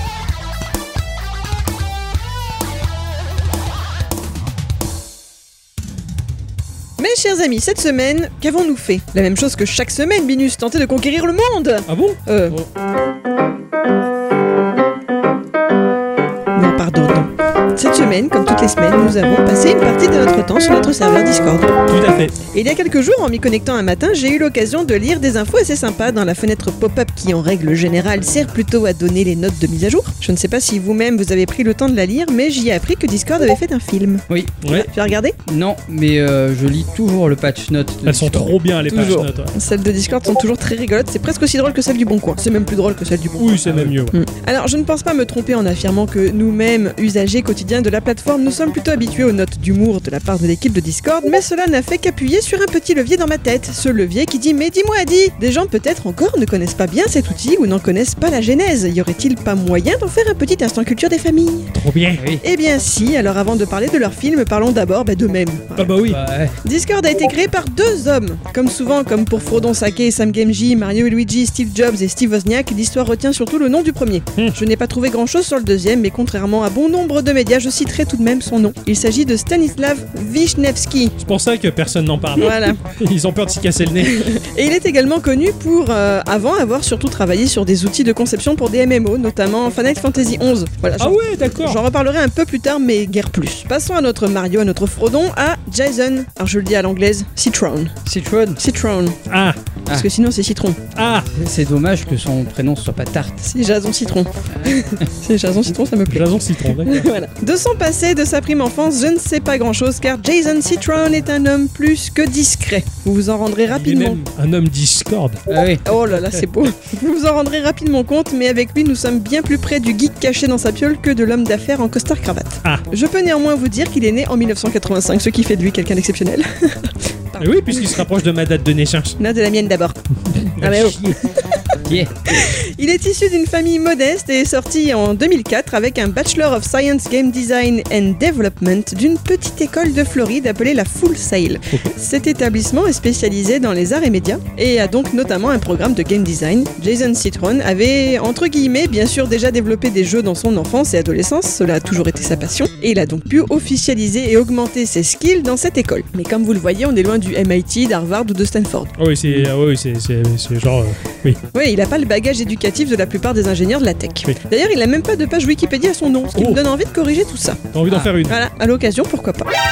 Mes chers amis, cette semaine, qu'avons-nous fait La même chose que chaque semaine, Binus tentait de conquérir le monde Ah bon Euh. Non, pardon, non. Cette semaine, comme toutes les semaines, nous avons passé une partie de notre temps sur notre serveur Discord. Tout à fait. Et il y a quelques jours, en m'y connectant un matin, j'ai eu l'occasion de lire des infos assez sympas dans la fenêtre pop-up qui, en règle générale, sert plutôt à donner les notes de mise à jour. Je ne sais pas si vous-même vous avez pris le temps de la lire, mais j'y ai appris que Discord avait fait un film. Oui, Ouais. Tu as regardé non, mais euh, je lis toujours le patch note. de Elles sont Discord. trop bien les pages Toujours. notes. ouais. Celles de Discord sont toujours très rigolotes, c'est presque aussi drôle que celles du Bon Coin. C'est même plus drôle que celles du Bon Coin. Oui, c'est même mieux. ouais. Alors, je ne pense pas me tromper en affirmant que nous-mêmes, usagers quotidiens de la plateforme, nous sommes plutôt habitués aux notes d'humour de la part de l'équipe de Discord, mais cela n'a fait qu'appuyer sur un petit levier dans ma tête. Ce levier qui dit Mais dis-moi, dit Des gens peut-être encore ne connaissent pas bien cet outil ou n'en connaissent pas la genèse. Y aurait-il pas moyen d'en faire un petit instant culture des familles Trop bien. Oui. Eh bien, si, alors avant de parler de leur film, parlons d'abord bah, d'eux-mêmes. Ah bah oui. Bah, ouais. Discord a été créé par deux hommes. Comme souvent, comme pour Frodon Sake, Sam Gamgee, Mario et Luigi, Steve Jobs et Steve Wozniak, l'histoire retient surtout le nom du premier. Hmm. Je n'ai pas trouvé grand chose sur le deuxième, mais contrairement à bon nombre de médias, je citerai tout de même son nom. Il s'agit de Stanislav Vishnevsky. C'est pour ça que personne n'en parle. Voilà. Ils ont peur de s'y casser le nez. Et il est également connu pour, euh, avant, avoir surtout travaillé sur des outils de conception pour des MMO, notamment Final Fantasy XI. Voilà, Ah j'en- ouais, d'accord. J'en reparlerai un peu plus tard, mais guère plus. Passons à notre Mario, à notre Frodon, à Jason. Alors je le dis à l'anglaise, Citron. Citron, Citron, Ah, parce que sinon c'est citron. ah, c'est dommage que son prénom soit pas Tarte. C'est Jason Citron. c'est Jason Citron, ça me plaît. Jason Citron, d'accord. Voilà. De son passé, de sa prime enfance, je ne sais pas grand chose car Jason Citron est un homme plus que discret. Vous vous en rendrez Il est rapidement. même un homme Discord. Ah oui. Oh là là, c'est beau. Vous vous en rendrez rapidement compte, mais avec lui, nous sommes bien plus près du geek caché dans sa piole que de l'homme d'affaires en costard cravate. Ah. Je peux néanmoins vous dire qu'il est né en 1985, ce qui fait de lui quelqu'un d'exceptionnel. Et oui, puisqu'il se rapproche de ma date de naissance. Non, de la mienne d'abord. Ah mais oh. Yeah. Il est issu d'une famille modeste et est sorti en 2004 avec un Bachelor of Science Game Design and Development d'une petite école de Floride appelée la Full Sail. Cet établissement est spécialisé dans les arts et médias et a donc notamment un programme de game design. Jason Citron avait, entre guillemets, bien sûr déjà développé des jeux dans son enfance et adolescence, cela a toujours été sa passion, et il a donc pu officialiser et augmenter ses skills dans cette école. Mais comme vous le voyez, on est loin du MIT, d'Harvard ou de Stanford. Ah oui, c'est ah oui, c'est- c'est- c'est genre. euh, Oui, il n'a pas le bagage éducatif de la plupart des ingénieurs de la tech. Oui. D'ailleurs, il n'a même pas de page Wikipédia à son nom, ce qui Oh. me donne envie de corriger tout ça. T'as envie d'en Ah. faire une. Voilà, à l'occasion, pourquoi pas.